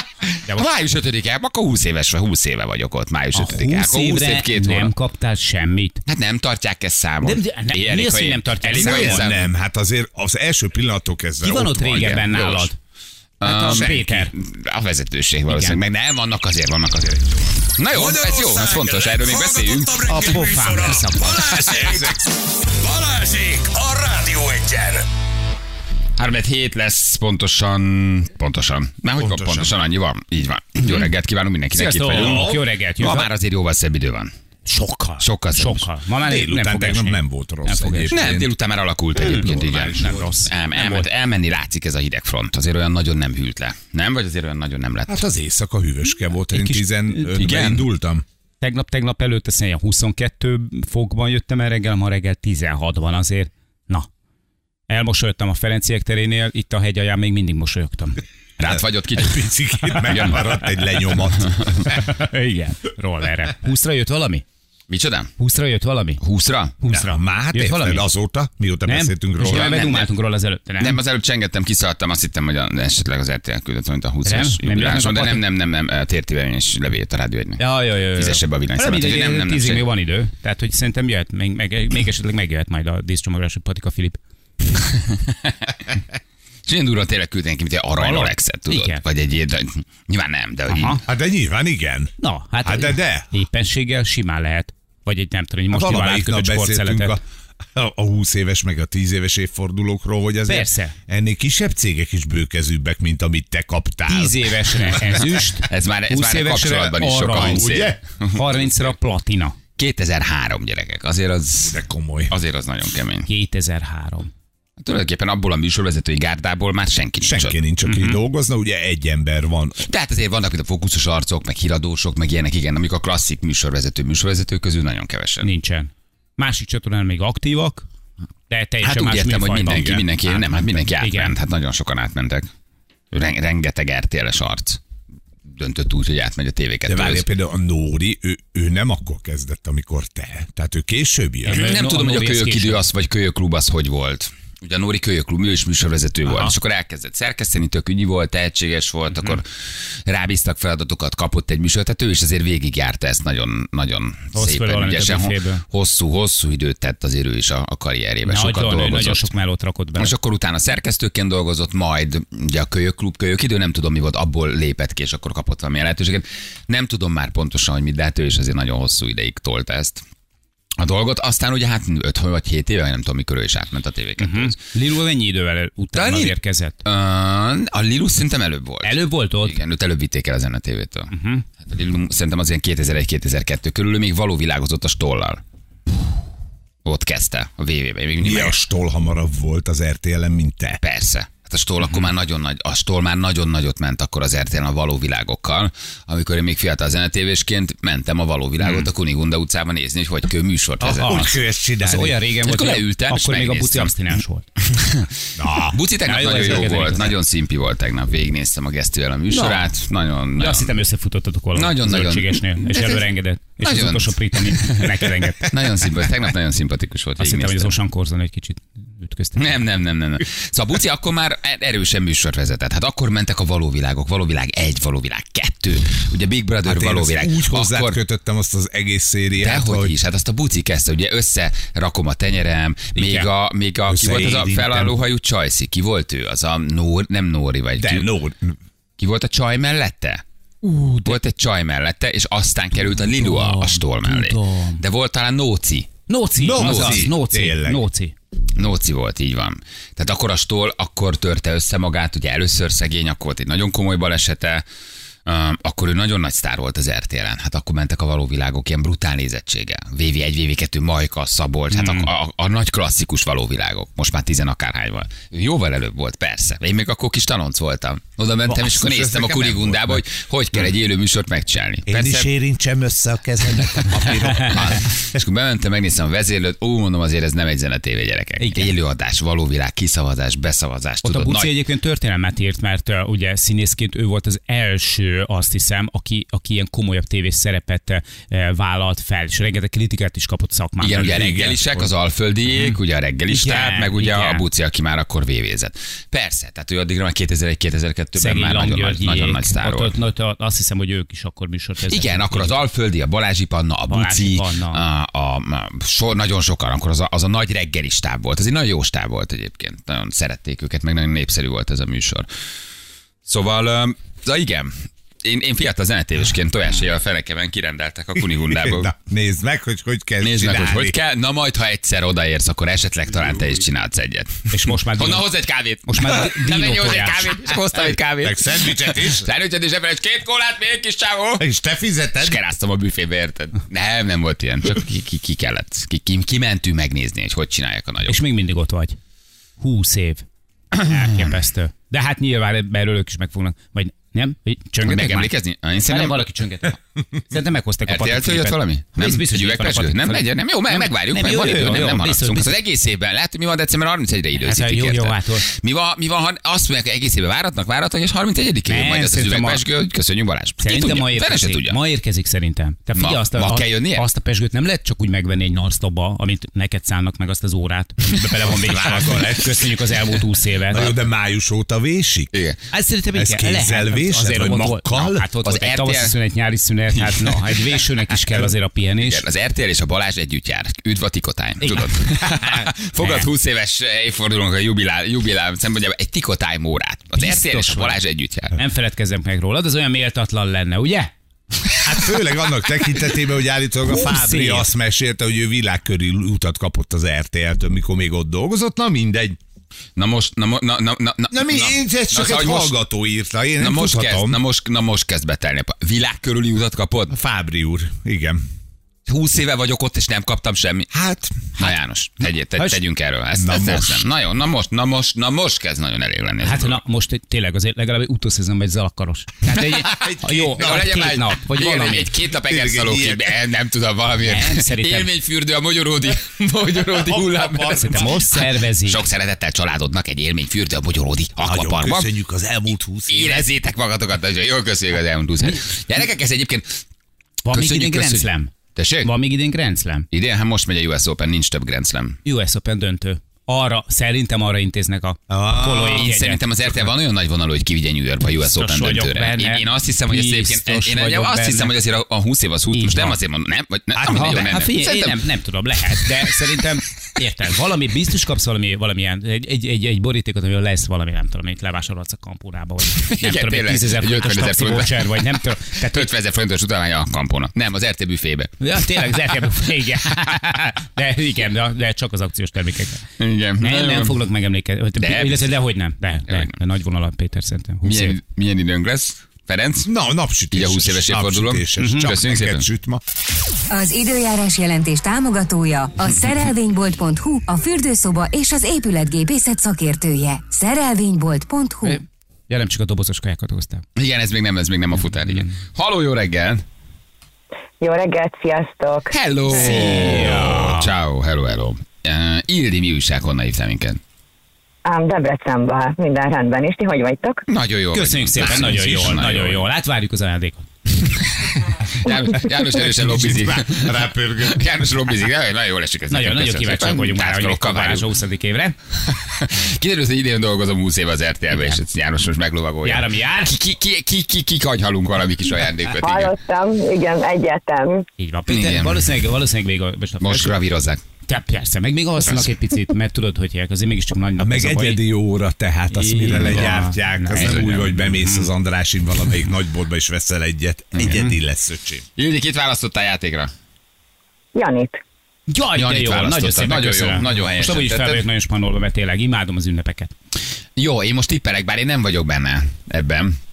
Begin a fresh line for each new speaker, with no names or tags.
De most... Május 5-e, akkor 20 éves vagy, 20 éve vagyok ott, május 5-e.
A 20
Akkor 20 év,
évre
két
nem
óra.
kaptál semmit.
Hát nem tartják ezt számon.
De- de- nem, mi az, hogy nem tartják
számon?
számon?
Elég, ha
Nem,
én-
nem, hát azért az első pillanattól kezdve
Ki van ott
vagy.
régebben
igen,
nálad?
Jós.
Hát a
Um,
Péter.
A vezetőség valószínűleg. Meg nem, vannak azért, vannak azért. Na jó, ez jó, ez fontos, erről még beszéljünk.
A pofám leszapad.
Balázsék! Balázsék a Rádió Egyen!
3 7 lesz pontosan, pontosan. Már hogy pontosan.
Pontosan.
pontosan annyi van. Így van. Jó reggelt kívánunk mindenkinek, itt
Mhm. Sziasztok!
vagyunk.
Jó reggelt,
Ma
József.
már azért jóval szebb idő van.
Sokkal.
Sokkal szebb.
Sokkal. Ma már nem
Délután
fog
tegnap
esni.
nem volt
Nem
rossz
fog esni.
egyébként.
Nem, délután már alakult egyébként, igen.
normális volt.
El, elment, elmenni látszik ez a hidegfront. Azért olyan nagyon nem hűlt le. Nem? Vagy azért olyan nagyon nem lett?
Hát az éjszaka hűvöske volt, én
kis-
15-ben
igen.
indultam.
Tegnap, tegnap előtt, azt mondja, 22 fokban jöttem el reggel, ma reggel 16-ban azért. Na, elmosolyodtam a Ferenciek terénél, itt a hegy alján még mindig mosolyogtam. Hát,
Rád vagy ott kicsit?
Picikét megmaradt egy lenyomat.
Igen, rollerre. 20-ra jött valami?
Micsoda?
20-ra jött valami?
20-ra?
20-ra.
Már hát
jött
érted,
valami?
azóta, mióta
Nem?
beszéltünk
És
róla.
nem, Bedumáltunk róla az előtt, nem?
Nem, az előbb csengettem, kiszaladtam, azt hittem, hogy a, esetleg az RTL küldött, mint a 20-as
Nem? Nem jönnek a
jubiláson, de nem,
patok?
nem, nem, nem, eh, tértivel is levélt a rádió egynek.
Ja, ja, ja, ja.
Fizesse be a villanyszámlát,
Hát Nem,
úgyhogy
mindegy,
nem- nem- nem
tízig
szép.
még van idő. Tehát, hogy szerintem jöhet, még, meg, még esetleg megjöhet majd a díszcsomagolású Patika Filip.
És ilyen durva tényleg küldenek ki, mint egy arany
Arany?
Rolexet, tudod?
Igen.
Vagy egy ilyen, de- nyilván nem, de hogy így.
Aha.
Hát de nyilván igen.
Na, hát,
Hát de de.
éppenséggel simán lehet. Vagy egy nem tudom, egy most nyilván
Valamelyik nap
átkötött
beszéltünk
sportszeletet.
a, a 20 éves meg a 10 éves évfordulókról, hogy azért
Persze.
ennél kisebb cégek is bőkezűbbek, mint amit te kaptál.
10 évesre ezüst,
Ez már, ez
20
már kapcsolatban is sok a
arany,
hangszél.
ugye?
30-ra platina.
2003 gyerekek, azért az,
De komoly.
azért az nagyon kemény.
2003.
Tulajdonképpen abból a műsorvezetői gárdából már senki nincs.
Senki
ott.
nincs, aki dolgozna, ugye egy ember van.
Tehát azért vannak itt a fókuszos arcok, meg híradósok, meg ilyenek, igen, amik a klasszik műsorvezető műsorvezetők közül nagyon kevesen.
Nincsen. Másik csatornán még aktívak, de teljesen
Hát úgy
más
értem, hogy
műfajban.
mindenki, mindenki, nem, hát mindenki
Átmentek.
átment, hát nagyon sokan átmentek. Ren- Rengeteg RTL-es arc döntött úgy, hogy átmegy a
De várj,
tv
például a Nóri, ő, ő nem akkor kezdett, amikor te. Tehát ő később jön.
Igen.
Nem
No,
tudom,
a
hogy a
Nóri ez
kölyök idő
később.
az, vagy kölyök klub az hogy volt. Ugye a Nóri kölyök klub, ő is műsorvezető volt, és akkor elkezdett szerkeszteni, tök ügyi volt, tehetséges volt, akkor
Mhm.
rábíztak feladatokat, kapott egy műsor, tehát ő is azért végigjárta ezt nagyon, nagyon
Hozz föl
szépen,
valamit a
ügyesen.
büféből.
Hosszú, hosszú időt tett azért ő is a, a karrierjébe, sokat
Nagyon, nagyon
dolgozott.
sok melót rakott bele.
És akkor utána szerkesztőként dolgozott, majd ugye a kölyök klub, kölyök idő, nem tudom mi volt, abból lépett ki, és akkor kapott valami lehetőséget. Nem tudom már pontosan, hogy mit, de hát ő is azért nagyon hosszú ideig tolta ezt a dolgot. Aztán ugye hát 5 vagy 7 éve, vagy nem tudom mikor ő is átment a tv uh-huh.
Lilul mennyi idővel utána
Dani?
érkezett?
A Lilus szerintem előbb volt.
Előbb volt ott?
Igen, őt előbb vitték el az NTV-től. Uh-huh. Hát a Lilum szerintem az ilyen 2001-2002 körül, ő még való világozott a stollal. Ott kezdte a VV-ben. Még mindig
Mi a stól hamarabb volt az RTL-en, mint te?
Persze. Hát a Stoll akkor
Mhm.
már nagyon nagy, a Stoll már nagyon nagyot ment akkor az rtl a való világokkal. Amikor én még fiatal zenetévésként mentem a való
Mhm.
világot a Kunigunda utcában nézni, hogy hogy kő műsort vezet.
Úgy kell ezt
Ez
csinálni.
olyan régen volt,
Akkor
hogy
leültem, és
akkor még a buci
megnéztem.
abstinens volt.
Na, Buci tegnap
Na, jó,
nagyon
ez
jó
neked
volt,
elég.
nagyon szimpi volt tegnap, végignéztem a gesztővel a műsorát, nagyon,
De
nagyon,
azt hittem összefutottatok valahol.
Nagyon,
az
nagyon.
Zöldségesnél, és
Ez- ez-
előre engedett. És az
nagyon.
utolsó pritani neked engedett.
nagyon szimpi, tegnap nagyon szimpatikus volt.
Azt hittem, hogy az
végignéztem.
Osan Korzon egy kicsit ütköztem.
Nem, nem, nem, nem. nem. Szóval Buci akkor már er- erősen műsort vezetett. Hát akkor mentek a valóvilágok. Valóvilág egy, valóvilág kettő. Ugye Big Brother,
Hát én ezt
valóvilág.
Úgy hozzá
Akkor-
kötöttem azt az egész szériát,
Dehogy
hogy
is, hát azt a buci kezdte, ugye összerakom a tenyerem, még
Igen.
a, még a ki volt az a
Összeérintem.
felállóhajú csajszi, ki volt ő, az a Nóri, nem Nóri, vagy
de
ki,
no,
ki volt a csaj mellette? Uh, de... Volt egy csaj mellette, és aztán került a Lilua a stól mellé.
tudom.
De volt talán Nóci.
Nóci,
Nóci,
azaz, Nóci,
tényleg.
Nóci.
Nóci volt, így van. Tehát akkor a stól, akkor törte össze magát, ugye először szegény, akkor volt egy nagyon komoly balesete, Öm, akkor ő nagyon nagy sztár volt az RTL-en. Hát akkor mentek a való világok ilyen brutál nézettsége. VV1, VV2, Majka, Szabolcs, hát
Hmm.
a, a, a, nagy klasszikus való világok. Most már tizen akárhányval. Ő Jóval előbb volt, persze. Én még akkor kis tanonc voltam. Oda mentem, és akkor
Basszus, ez
néztem a
nekem nem
kurigundába,
volt Hmm.
hogy hogy kell egy élő műsort megcsinálni.
én
persze,
is érintsem össze a kezemet a papírokkal.
Hát, és akkor bementem, megnéztem a vezérlőt, ó, mondom, azért ez nem egy zenetévé, gyerekek. Igen.
Igen.
Élőadás, való világ, kiszavazás, beszavazás,
Ott a
tudod,
Buci
nagy...
egyébként történelmet írt, mert uh, ugye színészként ő volt az első, azt hiszem, aki, aki ilyen komolyabb tévés szerepet uh, vállalt fel, és rengeteg kritikát is kapott szakmában.
Igen, ugye a reggelisek, az alföldiék, ugye a reggelisták,
Mhm. Igen,
meg ugye
igen.
a Buci, aki már akkor vévézett. Persze, tehát ő addigra már 2001-2002-ben
Szegény
már nagyon nagy,
Langgyörgyiék.
nagyon nagy sztár
Ott-
volt.
ott- ott- ott Azt hiszem, hogy ők is akkor műsort vezettek.
Igen, akkor az Alföldi, a Balázsi Panna, a Buci,
Balázsi
a,
Panna.
a, a sor, nagyon sokan, akkor az a, az a nagy reggeli stáb volt. Ez egy nagyon jó stáb volt egyébként. Nagyon szerették őket, meg nagyon népszerű volt ez a műsor. Szóval, öm, na igen, Én, én fiatal zenetévésként tojásaival fenekemen kirendeltek a kunihundából.
Na, nézd meg, hogy hogy kell
Nézd meg,
csinálni.
hogy hogy kell. Na majd, ha egyszer odaérsz, akkor esetleg talán te is csinálsz egyet.
És most már
Honnan
dinó-
hozz egy kávét?
Most már di-
Na,
dinó
menj hozzá egy
tojás.
kávét, és hoztam egy kávét.
Meg szendvicset is.
Szendvicset is, ne felejtsd, két kólát, még egy kis csávó.
És te
És
fizeted?
keráztam a büfébe, érted? Nem, nem volt ilyen, csak ki, ki, ki kellett. Ki, ki, kimentünk megnézni, hogy hogy csinálják a nagyobb.
És még mindig ott vagy. Húsz év. Elképesztő. De hát nyilván ebben ők is megfognak. Vagy nem? Vagy Csöngetek már?
Megemlékezni? Én
Nem
szerintem
valaki csönget. Szerintem meghozták a Patrik
RTL-től jött
Filipet.
valami? Nem,
Biz- biztos,
egy
hogy jött
üvegpesgő?
a Patrik
Nem
Filip.
legyen, nem, jó, meg, megvárjuk,
nem,
meg
jó,
van
jó,
idő,
jó,
nem,
jó,
nem
biztos,
haragszunk. Az
biztos.
egész évben, látod, mi van december 31-re
Hát,
időzítik,
jó, jó,
érted?
átol.
Mi van, mi van, ha azt mondják, egész évben váratnak, váratnak, és 31-ig jön
Nem,
majd az az
szerintem ma-
üvegpesgő, hogy köszönjük Balázs. Ki
Szerintem
tudja?
ma
Fene se
érkezik.
tudja.
Ma érkezik szerintem. Te figyelj,
Ma-
azt a,
ma
a-
kell jönnie?
azt a pesgőt nem lehet csak úgy megvenni egy narsztoba, amit neked szállnak meg azt az órát, amiben bele van
Drága
végigvágva.
lesz.
Köszönjük az elmúlt húsz évet.
Na jó, de május óta vésik.
Igen.
Hát szerintem
Ez
igen, lehet.
kézzelvésed,
Azért
vagy
ott volt-
makkal?
Na, hát ott
Az
volt egy
RTL
tavaszi szünet, nyári szünet, hát na, egy vésőnek is kell azért a pihenés.
Igen, az RTL és a Balázs együtt jár. Üdv a tikotájm, tudod? Fogad 20 éves évfordulónk a jubilál, jubilál szempontjából egy tikotájm órát. Az
Biztos
RTL és a
van.
Balázs együtt jár.
Nem feledkezzünk meg rólad, az olyan méltatlan lenne, ugye?
Hát főleg annak tekintetében, hogy állítólag a
Húsz
Fábri
év.
azt mesélte, hogy ő világkörű utat kapott az RTL-től, mikor még ott dolgozott. Na mindegy.
Na most, na, mo- na, na, na, na,
Na mi, én ez csak
szóval,
egy
hogy most-
hallgató írta, én
Na
nem
most, kezd,
tudhatom.
na, most, na most kezd betelni. a pa- Világ körüli utat kapod?
Fábri úr, igen.
20 éve vagyok ott, és nem kaptam semmi.
Hát,
Na János, tegyél, te,
Hát-
tegyünk erről. Ezt,
Na
ezt, ezt,
most.
nem. Na jó, na most, na most, na most kezd nagyon elég lenni. ez a
Hát
dolog.
na, most egy- tényleg azért legalább egy utószezonban egy zalakaros. Tehát egy,
Egy
ha
két
jó,
nap,
nap,
legyen
egy
már
két nap, vagy
igen,
valami.
Egy két nap
Tényleg egy
egerszaló
ilyen-
ki, nem tudom, valami.
Nem, szerintem-
Élményfürdő a magyaródi, magyaródi hullám.
Szerintem most szervezik.
Sok szeretettel családodnak egy élményfürdő a magyaródi
nagyon
akvaparkban.
köszönjük az elmúlt húsz évet.
Érezzétek magatokat, nagyon jól köszönjük az elmúlt 20 Gyerekek, ez egyébként...
Van még
köszönjük,
idén Grand
köszönjük.
Slam.
Tessék?
Van még idén Grand Slam.
Idén, hát most megy a US Open, nincs több Grand Slam.
US Open döntő. Arra, szerintem arra intéznek a
Ah.
kolói
Én
jegyet.
szerintem az RTL van olyan nagy vonalú, hogy kivigye New Yorkba a US
Biztos
Open
vagyok
döntőre. Én,
benne.
én, azt hiszem, hogy ezt egyébként,
Biztos
én, én
vagyok
azt
benne.
hiszem, hogy azért a, a 20 év az 20,
Így
most nem
van.
azért mondom, nem? Vagy, nem,
Hát,
mindegy,
ha,
jó,
be,
nem, nem.
hát figyelj, én
Szerintem-
nem, nem tudom, lehet, de szerintem értem, valami biztos kapsz valami, valamilyen, egy, egy, egy, egy borítékot, amivel lesz valami, nem tudom, amit levásárolhatsz a kampórába, vagy nem
Igen,
tudom, egy
tényleg,
10 ezer
egy
forintos
50 000
taxi
forintba.
voucher, vagy nem tudom. Tehát,
50 ezer forintos utalmánya a kampónak. Nem, az RT büfébe.
ja, tényleg, zárjába, igen. De igen, de, de csak az akciós termékekre.
Igen.
Nem, nem foglak megemlékezni.
De-
De, illetve, de hogy nem. De, de,
nem.
de nagy vonal, Péter szerintem. 20 év.
Milyen, milyen időnk lesz? Ferenc?
Na, napsütéses.
Így a 20 éves évfordulom.
napsütéses.
Mhm.
Csak
Köszönjük
neked
szépen.
süt ma.
Az időjárás jelentés támogatója a szerelvénybolt.hu, a fürdőszoba és az épületgépészet szakértője. Szerelvénybolt.hu
Ja, nem csak a dobozos kajákat hoztam.
Igen, ez még nem, ez még nem a futár,
Mm.
igen. Haló, jó reggel!
Jó reggelt, sziasztok!
Hello! Szia! Ciao, hello, hello. Uh, Ildi, mi újság, honnan hívtál minket?
Ám Debrecenben minden rendben, és ti hogy vagytok?
Nagyon jó.
Köszönjük szépen, nagyon jól, nagyon jól. Hát várjuk az ajándékot.
János, János erősen lobbizik.
Rápörgött.
János lobbizik, de nagyon jól esik ez.
Nagyon,
nekem,
nagyon
köszönöm
kíváncsiak
szépen.
vagyunk már, hogy
Tárgyalok,
mikor vár
kavárjuk.
az a 20. évre.
Kiderült, hogy idén dolgozom 20 éve az RTL-ben, és ezt János most meglovagolja.
Jár, ami jár.
Ki, ki, ki, ki, ki, ki kagyhalunk valami kis ajándékot. Igen.
Hallottam, igen, egyetem.
Így van.
Igen.
Péter, valószínűleg, valószínűleg még a... Most, a
Most gravírozzák.
Te persze, meg még alszanak egy picit, mert tudod, hogy hívják, azért mégiscsak nagy nap
Meg
ez a mai.
egyedi óra, tehát azt
Így
mire
van.
legyártják, az
Na,
nem
ez
úgy,
nem.
hogy bemész az Andrásin valamelyik nagyboltba és veszel egyet. Egyedi lesz, öcsém.
Ildi, kit választottál játékra?
Janit.
Jaj, de
Janit
jó, nagyon
választottad.
szépen
Nagyon jó,
köszönöm.
nagyon helyesen
Most amúgy is fel
tetted.
vagyok nagyon spanolva, mert tényleg imádom az ünnepeket.
Jó, én most tippelek, bár én nem vagyok benne ebben.